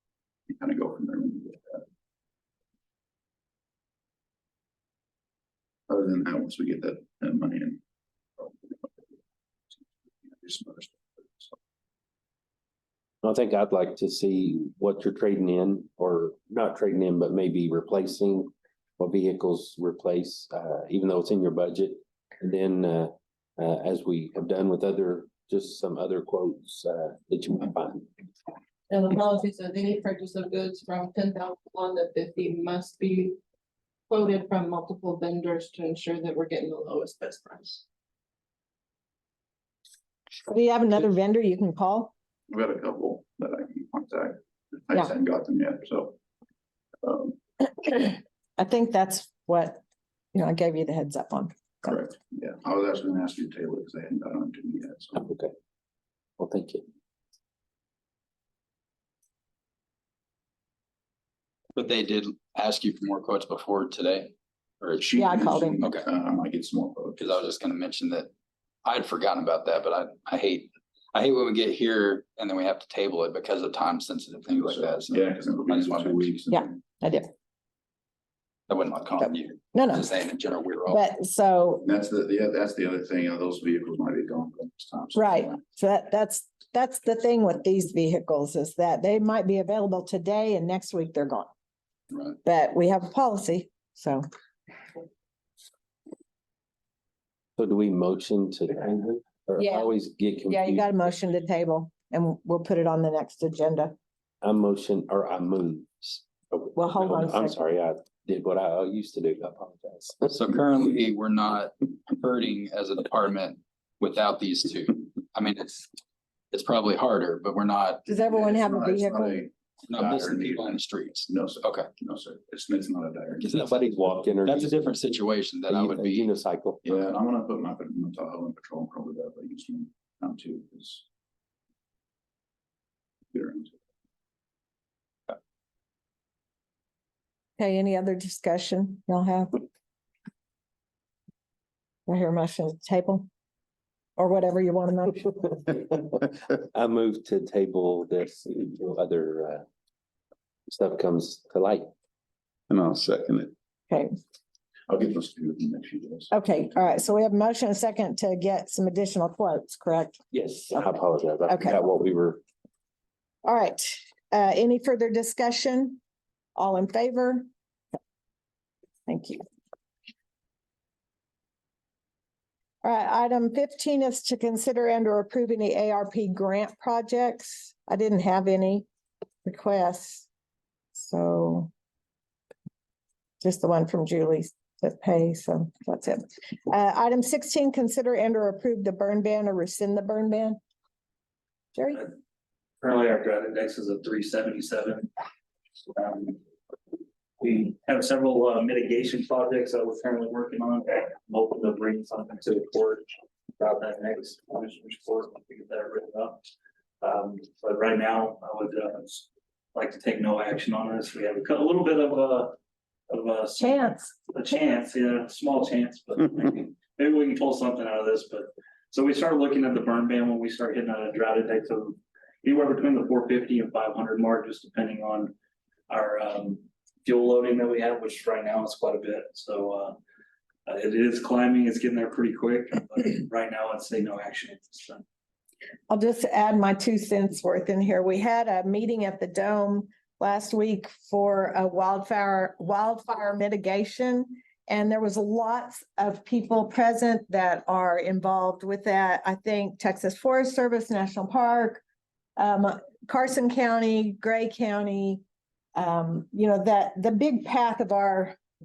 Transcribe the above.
You kind of go from there. when you get that. Other than that, once we get that, that money in. do some other stuff. I think I'd like to see what you're trading in or not trading in, but maybe replacing what vehicles replace, uh, even though it's in your budget. And then, uh, uh, as we have done with other, just some other quotes, uh, that you might find. And the policy says any purchase of goods from ten thousand one to fifty must be quoted from multiple vendors to ensure that we're getting the lowest best price. Do you have another vendor you can call? I've got a couple that I can contact. I Yeah. just haven't got them yet, so. Um, I think that's what, you know, I gave you the heads up on. correct, yeah, I was actually gonna ask you to table it because I hadn't gotten to me yet, so. Okay. Well, thank you. But they did ask you for more quotes before today, or, She Yeah, I called him. mentioned, Okay. Uh, I might get some more quotes. because I was just gonna mention that I had forgotten about that, but I, I hate, I hate when we get here and then we have to table it because of time sensitive things like that. So Yeah, because it'll I be just wanted to- two weeks. and Yeah. then- I did. I wouldn't like calling you, No, no, just saying in general, we we're all. but so, And That's the, yeah, that's the other thing, uh, those vehicles might be gone by this time. so- right. So that, that's, that's the thing with these vehicles is that they might be available today and next week they're gone. Right. But we have a policy, so So do we motion to? table Or I Yeah. always get confused. yeah, you got a motion to table and we'll put it on the next agenda. I motion or I move. Well, hold on a I'm second. sorry, I did what I used to do. I apologize. So currently, we're not hurting as a department without these two. I mean, it's, it's probably harder, but we're not, Does everyone It's have a not- it's not vehicle? a- not missing people on the streets. No, sir. Okay. No, sir. It's, it's not a dire. Because that's, Nobody's walking or. that's a using different situation a that I would be. Unicycle. Yeah, I'm gonna put my, my Tahoe in patrol and probably that, but you can, um, too, because. Okay, any other discussion y'all have? I hear a motion to table or whatever you want to motion. I move to table this until other uh stuff comes to light. And I'll second it. Okay. I'll get those to you in the next few days. Okay, all right, so we have a motion and a second to get some additional quotes, correct? Yes, I apologize. I Okay. forgot what we were. All right, uh, any further discussion? All in favor? Thank you. All right, item fifteen is to consider and or approve any ARP grant projects. I didn't have any requests. So just the one from Julie's that pay, so that's it. Uh, item sixteen, consider and or approve the burn ban or rescind the burn ban. Jerry? Currently, our drought index is a three seventy-seven. Um, We have several uh, mitigation projects that we're currently working on, hoping to bring something to the court about that next commissioner's court, we get that written up. Um, but right now, I would uh, like to take no action on this, we have a cou- a little bit of a of a. Chance. a chance, yeah, a small chance, but maybe, maybe we can pull something out of this, but. So we start looking at the burn ban when we start hitting a drought index of anywhere between the four fifty and five hundred mark, just depending on. Our um fuel loading that we have, which right now is quite a bit, so uh. uh, It is climbing, it's getting there pretty quick, but right now I'd say no action. at this time. I'll just add my two cents worth in here. We had a meeting at the Dome last week for a wildfire, wildfire mitigation. And there was lots of people present that are involved with that. I think Texas Forest Service, National Park, um, Carson County, Gray County, um, you know, that, the big path of our